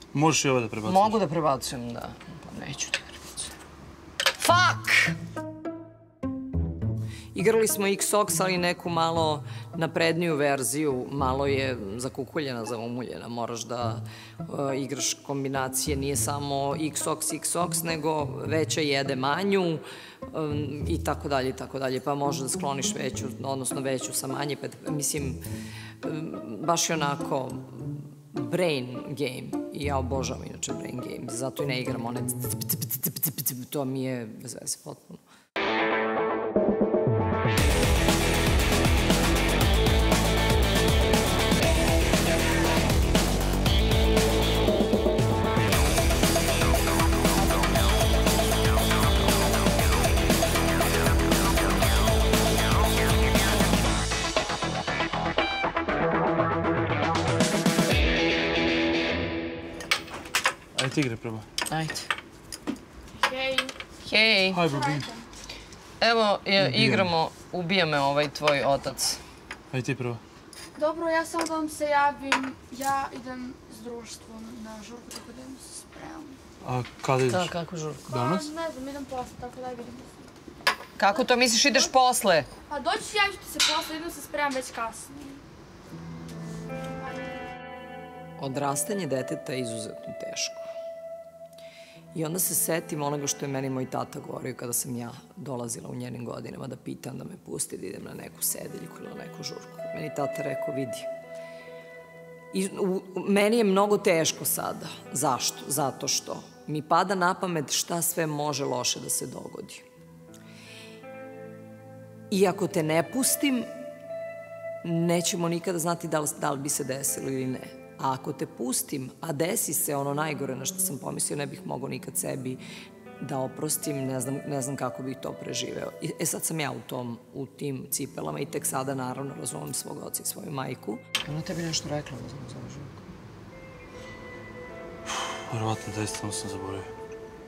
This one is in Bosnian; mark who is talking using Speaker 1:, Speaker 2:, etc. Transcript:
Speaker 1: Možeš i ovo da prebacuješ.
Speaker 2: Mogu da prebacujem, da. Pa neću da prebacujem. Fuck! Igrali smo X-Ox, ali neku malo napredniju verziju. Malo je zakukuljena, zaumuljena. Moraš da uh, igraš kombinacije. Nije samo X-Ox, X-Ox, nego veća jede manju um, i tako dalje, i tako dalje. Pa možeš da skloniš veću, odnosno veću sa manje. Pa, mislim, um, baš je onako brain game. I ja obožavam inače brain game. Zato i ne igram one... To mi je bez veze potpuno.
Speaker 1: Prvo.
Speaker 2: Ajde.
Speaker 3: Hej.
Speaker 2: Hej.
Speaker 1: Aj, Bobin.
Speaker 2: Evo, je, igramo Ubija me ovaj tvoj otac.
Speaker 1: Ajde ti prvo.
Speaker 3: Dobro, ja samo da vam se javim. Ja idem s društvom na žurku, tako da idem se spremam.
Speaker 1: A kada ideš?
Speaker 2: Da, kako žurko?
Speaker 1: Danas?
Speaker 3: Pa, ne znam, idem posle, tako da vidimo se.
Speaker 2: Kako to misliš ideš posle?
Speaker 3: Pa doći ću, javit ću se posle, idem se spremam već kasnije.
Speaker 2: Odrastanje deteta je izuzetno teško. I onda se setim onoga što je meni moj tata govorio kada sam ja dolazila u njenim godinama da pitam da me pusti da idem na neku sedeljku ili na neku žurku. Meni tata rekao, vidi, I u, u- meni je mnogo teško sada. Zašto? Zato što mi pada na pamet šta sve može loše da se dogodi. I ako te ne pustim, nećemo nikada znati da li, da li bi se desilo ili ne. A ako te pustim, a desi se ono najgore na što sam pomislio, ne bih mogao nikad sebi da oprostim, ne znam, ne znam kako bih to preživeo. I, e sad sam ja u, tom, u tim cipelama i tek sada naravno razumem svog oca i svoju majku. Ona tebi nešto rekla vezano za ovu žurku?
Speaker 1: Verovatno da samo sam zaboravio.